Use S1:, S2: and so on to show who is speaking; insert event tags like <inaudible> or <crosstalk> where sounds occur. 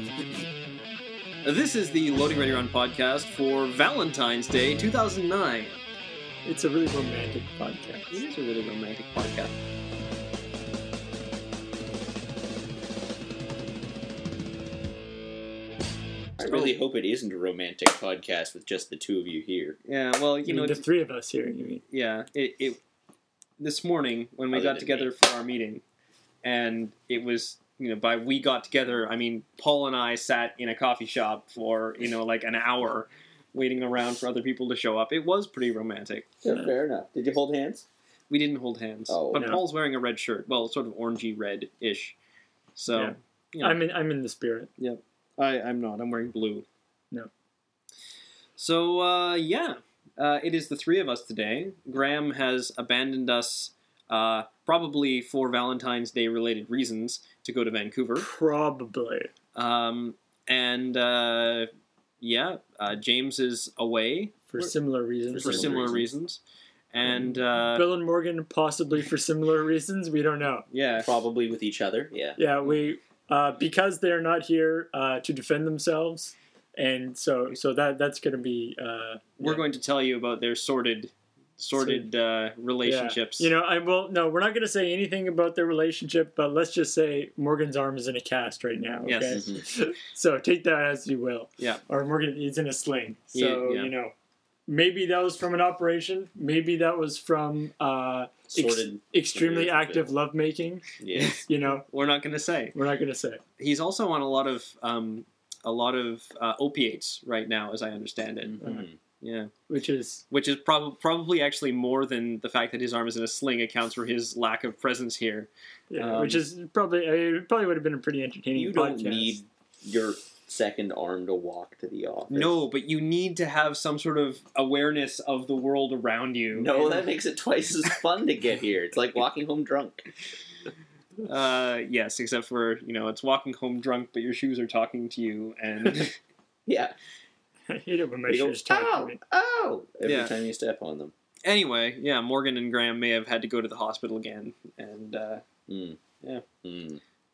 S1: This is the Loading Ready Run podcast for Valentine's Day 2009.
S2: It's a really romantic podcast.
S1: This is a really romantic podcast.
S3: I really hope it isn't a romantic podcast with just the two of you here.
S1: Yeah, well, you
S2: You
S1: know,
S2: mean the
S1: it's,
S2: three of us here. You mean?
S1: yeah, it, it. This morning when we
S2: Oh,
S3: Other
S1: got
S3: than
S1: together
S3: me.
S1: for our meeting, and it was you know by we got together I mean Paul and I sat in a coffee shop for you know like an hour, waiting around for other people to show up. It was pretty romantic.
S2: Yeah,
S3: fair enough. Did you hold hands?
S1: We didn't hold hands,
S3: Oh.
S1: but
S2: No.
S1: Paul's wearing a red shirt, well, sort of orangey red ish. So.
S2: Yeah.
S1: Yeah.
S2: I'm in. I'm in the spirit.
S1: I, I'm not. I'm wearing blue.
S2: No.
S1: So uh, yeah, uh, it is the three of us today. Graham has abandoned us, uh, probably for Valentine's Day related reasons, to go to Vancouver.
S2: Probably.
S1: Um, and uh, yeah, uh, James is away
S2: for
S1: We're-
S2: similar reasons.
S1: for similar reasons, and uh,
S2: Bill and Morgan possibly for similar <laughs> reasons. We don't know.
S1: yeah,
S3: Probably with each other. Yeah.
S2: Yeah, we uh, because they're not here uh, to defend themselves, and so so that that's going to be uh,
S1: we're
S2: yeah.
S1: going to tell you about their sordid, sordid uh, relationships.
S2: You know, I will no. We're not going to say anything about their relationship, but let's just say Morgan's arm is in a cast right now.
S1: Yes.
S2: Okay?
S3: Mhm.
S2: so take that as you will.
S1: Yeah.
S2: Or Morgan is in a sling.
S1: Yeah,
S2: So
S1: yeah.
S2: you know, maybe that was from an operation. Maybe that was from uh, ex-
S3: Sorted.
S2: extremely
S3: Sorted.
S2: active lovemaking. <laughs>
S3: Yeah.
S2: You know,
S1: we're not going to say.
S2: we're not going to say.
S1: he's also on a lot of um, a lot of uh, opiates right now, as I understand it.
S2: Uh,
S3: Mhm.
S1: Yeah,
S2: which is
S1: which is prob- probably actually more than the fact that his arm is in a sling accounts for his lack of presence here.
S2: yeah,
S1: Um,
S2: which is probably it probably would have been a pretty entertaining.
S3: You don't
S2: podcast. <laughs>
S3: need your second arm to walk to the office.
S1: No, but you need to have some sort of awareness of the world around you.
S3: No, that makes it twice as fun to get here. It's like walking home drunk.
S1: Uh, yes, except for you know it's walking home drunk, but your shoes are talking to you,
S3: <laughs>
S1: and
S3: Yeah.
S2: I hate it when my
S3: They go,
S2: shoes talk to
S3: oh,
S2: me.
S3: oh, every
S1: Yeah.
S3: time you step on them.
S1: anyway, yeah, Morgan and Graham may have had to go to the hospital again, and uh,
S3: Mm.
S1: Yeah.
S3: Mm.